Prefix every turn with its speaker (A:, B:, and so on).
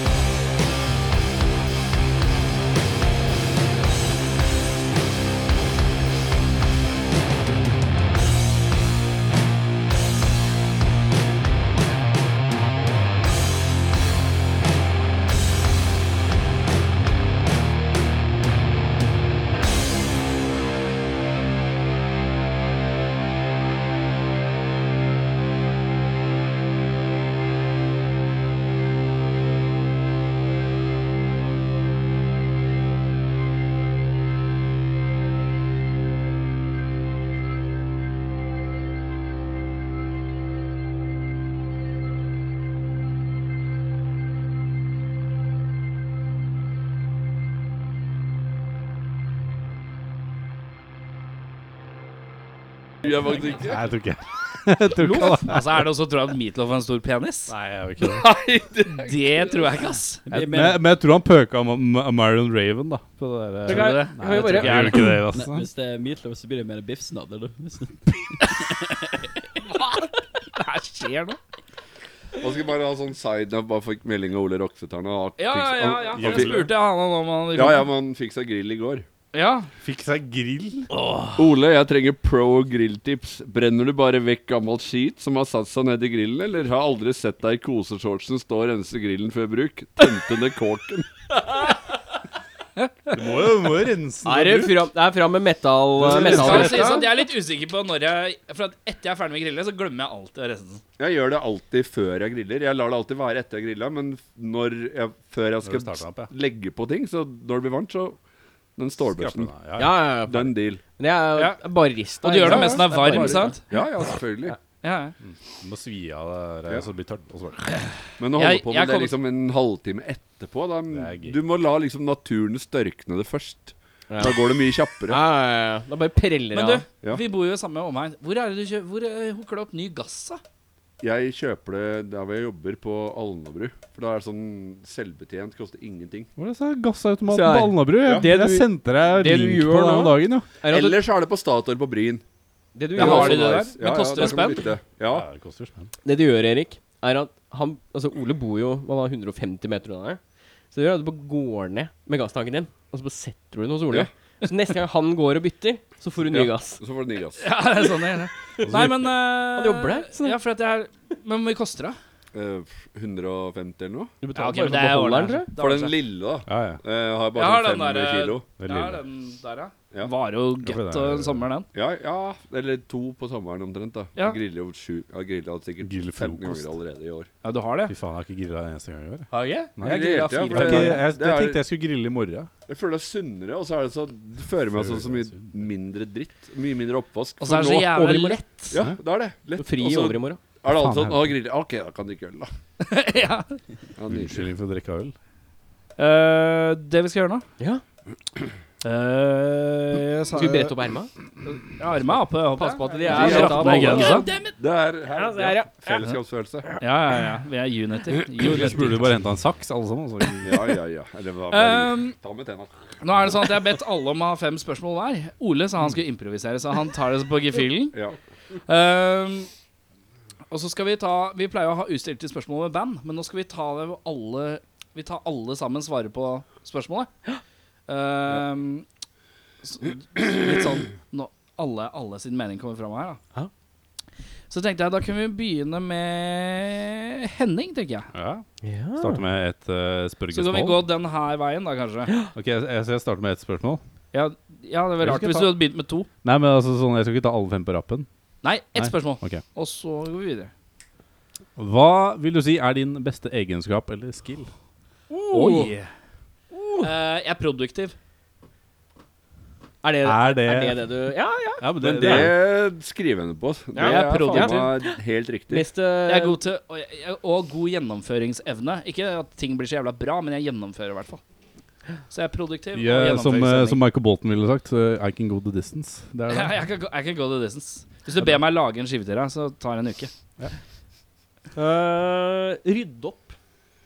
A: tror jeg faktisk ikke.
B: Nei, jeg tror ikke Jeg tror ikke det.
C: Altså, er det også å tro at Meatloaf er en stor penis?
B: Nei, jeg gjør ikke det.
C: Nei, det tror jeg ikke, ass.
B: Jeg, men, men jeg tror han pøka om Ma- Marion Raven, da. På det der, eh,
D: Kan jeg-
C: det?
D: kan jeg bare-
B: jeg gjør ikke det,
E: Nei,
B: altså.
E: hvis det er meatloaf, så blir det mer biffsnadder. du. Hvis det-
C: Hva skjer nå?
A: Man skal bare ha sånn side note, bare fikk melding av Ole Roksetern. og at-
C: Ja, ja, ja.
A: og-
C: ja.
A: og-
C: Jeg spurte han om han liksom-
A: ja, ja, men han fikk seg grill i går.
C: ja.
B: Fikk seg grill.
A: Ole, jeg trenger pro og grilltips. Brenner du bare vekk gammelt skit som har satt seg ned i grillen, eller har aldri sett deg i koseshortsen stå og rense grillen før bruk? Tømte ned kåken.
B: Du må jo, må jo rense
D: Er det, fram, det er fram med metal...
B: Det
D: eh,
B: er
C: Skal
D: metal
C: jeg si sånn, jeg er litt usikker på når jeg For at etter jeg er ferdig med grillet, så glemmer jeg alltid å resten.
A: Jeg gjør det alltid før jeg griller. Jeg lar det alltid være etter jeg grilla, men når jeg, før jeg
B: du
A: skal
B: starter opp, ja.
A: legge på ting, så når det blir varmt, så Den stålbørsten.
B: Ja, ja.
D: ja, ja, ja.
A: Den deal.
D: Det er jo
C: Ja.
D: er barista.
C: Og du gjør det
D: ikke
C: mens den
D: sant?
C: er varm, sant?
A: Ja, ja, selvfølgelig.
C: Ja, ja.
B: Du må svi av det der, så det blir tørt. Og så bare
A: Men å holde
C: Jeg-
A: på med
C: jeg
A: det
C: kommer-
A: liksom en halvtime etterpå da,
B: er gøy.
A: Du må la liksom naturen størkne det først.
D: Ja.
A: Da går det mye kjappere.
D: Ja, ja, ja. Da bare preller
C: Men
D: det av.
C: du,
A: Ja.
C: vi bor jo i samme omegn. Hvor er det du kjø Hvor eh, hooker du opp ny gass, da?
A: Jeg kjøper det der hvor jeg jobber, på Alnabru. For da er det sånn selvbetjent, koster ingenting.
B: Hva er det så gassautomat
D: Se
B: på
D: her.
B: Alnabru? Jeg,
D: Det
B: jeg
D: du-
B: sendte deg
D: det du
B: link på
D: gjør
B: den
D: nå-
B: om dagen, jo.
D: Er det at du-
A: Eller så er det på Statoil på Bryn.
D: det, du
C: Ja,
A: er
C: har
D: gjør,
A: også
C: de det der?
A: nice.
C: Men koster det
A: der kan du
C: spenn?
A: bytte. Ja.
B: det koster jo spenn.
D: det du gjør, Erik, er at han Altså, Ole bor jo hva var det, 150 meter unna deg. Så det gjør at du bare går ned med gasstanken din, og så bare setter du den hos Ole. Så neste gang han går og bytter, så får du ny
A: Ja.
D: gass.
A: Så får du ny gass.
C: Ja, det er sånn jeg gjør det. Nei, men eh,
D: Han jobber der, sånn.
C: Ja, for at jeg er Men hvor mye koster det?
A: Eh, 150 eller noe.
D: Du
C: Ja,
D: betaler
C: ok, men
D: bare for beholderen, tror jeg.
C: ordentlig.
A: For den lille, da.
B: Ja, ja.
A: Eh, har
C: Jeg
A: bare
C: har
A: har
C: den
A: 500
C: der,
A: kilo.
B: Det er
C: Ja,
B: lille.
C: den der, ja.
A: Ja.
C: Varer jo
B: Ja, for det
C: godt
B: er-
C: en sommer, den.
A: Ja, ja, eller to på sommeren omtrent. da
C: Ja.
A: Jeg Griller jo sju Jeg griller sikkert
B: Griller
A: 15 ganger
B: frokost.
A: allerede i år.
C: Ja, du har det?
B: Fy faen, jeg har ikke grilla en eneste gang i år. jeg.
D: Har jeg?
B: Nei,
A: Jeg
B: jeg,
A: griller, ja,
B: jeg,
A: for det-
B: jeg, jeg,
A: det er-
B: tenkte jeg skulle grille i morgen.
A: Jeg føler det er sunnere, og så er det så Det fører meg sånn så mye mindre dritt. Mye mindre oppvask.
C: Og så er det så
D: over i
C: jævlig
D: morgen.
C: lett.
A: ja, det er det. Lett.
D: Fri
A: Og så
D: over i morgen.
A: er det
B: Faen,
A: alltid sånn
B: helvete.
A: Å, grille OK, da kan du ikke øl, da.
C: ja.
A: Ja, nydelig.
B: Unnskyldning for å drikke øl.
C: Eh, det vi skal gjøre nå
D: Ja.
C: Eh, jeg sa-
D: Skal vi brette opp erma?
C: Ja, armene er oppe. jeg håper.
D: Pass på at de
C: Ja,
D: er
C: jeg
D: bretta
C: drar
D: av
C: på meg
D: alle.
C: gensa.
A: Det er her,
D: Ja, det er
A: ja,
D: det.
A: fellesskapsfølelse.
C: Ja, ja, ja. Vi er uniter.
B: Vi burde bare henta en saks, alle sammen. og Så.
A: Ja, ja, ja. Eller hva
C: Um,
A: Ta med tenna.
C: Nå er det sånn at Jeg har bedt alle om å ha fem spørsmål hver. Ole sa han skulle improvisere, så han tar det på gefühlen.
A: Ja.
C: Ehm, og så skal vi ta Vi pleier å ha utstilte spørsmål med band, men nå skal vi ta det hvor alle Vi tar alle sammen svarer på spørsmålet. Ehm, så, litt sånn nå, alle, alle sin mening kommer fram her, da.
D: Ja.
C: Så tenkte jeg da kunne vi begynne med Henning, tenker jeg.
B: Ja.
D: Ja.
B: Starte med et uh,
C: Så kan vi
B: spørrespørsmål.
C: gå den her veien, da, kanskje.
B: Ok, jeg, jeg, så jeg starter med ett spørsmål.
C: Ja, ja det er vel
B: Vi
C: rart
B: skal
C: hvis
B: ta-
C: du hadde begynt med to.
B: Nei, men altså sånn, Jeg skal ikke ta alle fem på rappen.
C: Nei, ett
B: Nei.
C: spørsmål.
B: Ok
C: Og så går vi videre.
B: Hva vil du si er din beste egenskap eller skill?
C: Oi! Oh.
B: Oh.
C: Eh, jeg er produktiv.
D: Er det
B: Er det
D: er det, det du Ja, ja.
B: Ja, men det,
A: Men
B: det er-
A: det skriver henne på. Det
C: jeg
A: er
C: prøvde.
A: faen meg helt riktig.
D: Neste
C: Jeg er god til og, jeg- og god gjennomføringsevne. Ikke at ting blir så jævla bra, men jeg gjennomfører i hvert fall. Så jeg er produktiv.
B: Ja,
C: og
B: som, eh,
C: gjennomføringsevne.
B: som Michael Bolton ville sagt, eh, I can go the distance. Det er det.
C: jeg, kan, gå- jeg kan gå the distance. Hvis du ber meg lage en skive til deg, så tar det en uke.
D: Øh, Rydde opp.